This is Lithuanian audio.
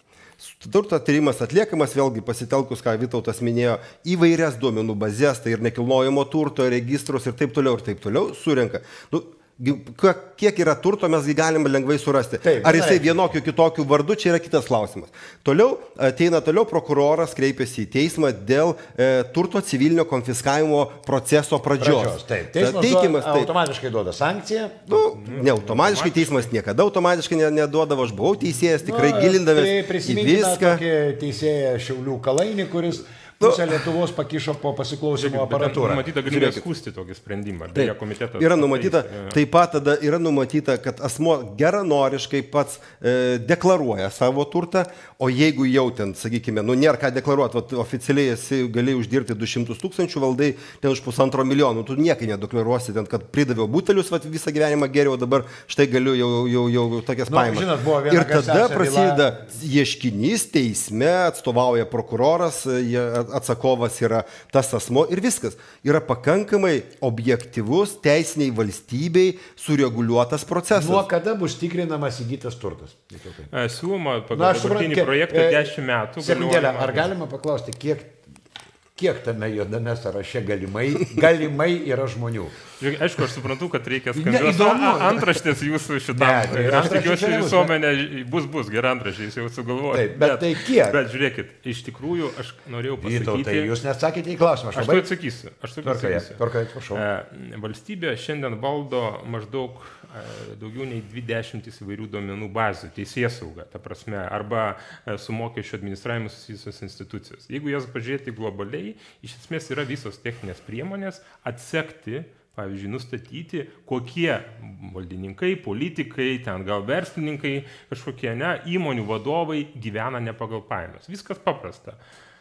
Turto tyrimas atliekamas vėlgi pasitelkus, ką Vitautas minėjo, įvairias duomenų bazės, tai ir nekilnojamo turto, registrus ir taip toliau, ir taip toliau, surenka. Nu, kiek yra turto, mes jį galime lengvai surasti. Taip, Ar jisai vienokiu kitokiu vardu, čia yra kitas klausimas. Toliau ateina toliau prokuroras, kreipiasi į teismą dėl e, turto civilinio konfiskavimo proceso pradžios. Pradžios, taip. Ta- Teismas Teikimas, duoda, taip. automatiškai duoda sankciją. Nu, ne automatiškai teismas niekada automatiškai ne- neduodavo, aš buvau teisėjas, tikrai Nu, gilindavęs Tai prisiminkime viską. teisėją Šiaulių kalainį, kuris Nu. pusę Lietuvos pakišo po pasiklausimo aparatūrą. Numatyta galimybė skūsti tokį sprendimą. Beje, komitetas. Yra numatyta, pataisė, jo. taip pat tada yra numatyta, kad asmo geranoriškai pats e, deklaruoja savo turtą, o jeigu jau ten, sakykime, nu nėra ką deklaruoti, vat, oficialiai esi gali uždirbti 200 tūkstančių, valdai ten už pusantro milijonų, tu niekai nedeklaruosi, ten, kad pridaviau butelius, vat, visą gyvenimą geriau, dabar štai galiu jau, jau, jau tokias Nu, pajamas. žinot, Ir tada prasideda ieškinys teisme, atstovauja prokuroras, jie atsakovas yra tas asmo ir viskas. Yra pakankamai objektivus teisiniai valstybei sureguliuotas procesas. Nuo kada bus tikrinamas įgytas turtas? E, Siūloma pagal dabartinį projektą e, 10 metų. Sekundėlę, ar galima paklausti, kiek kiek tame juodame sąraše galimai, galimai yra žmonių. Žiūrėk, Aišku, aš suprantu, kad reikia skambios antraštės jūsų šitam. Ne, tai aš tikiuosi, visuomenė bus, bus gera antraštė, jūs jau sugalvojate. Taip, bet tai kiek? Bet žiūrėkit, iš tikrųjų aš norėjau Vytautai, pasakyti. jūs neatsakėte į klausimą, aš Aš labai tai atsakysiu. Aš tai atsakysiu. tvarkoje, prašau. E, Valstybė šiandien valdo maždaug e, daugiau nei 20 įvairių duomenų bazių, teisės sauga, ta prasme, arba e, su mokesčio administravimu susijusios institucijos. Jeigu jas pažiūrėti globaliai, iš esmės yra visos techninės priemonės atsekti, pavyzdžiui, nustatyti, kokie valdininkai, politikai, ten gal verslininkai, kažkokie ne, įmonių vadovai gyvena ne pagal pajamas. Viskas paprasta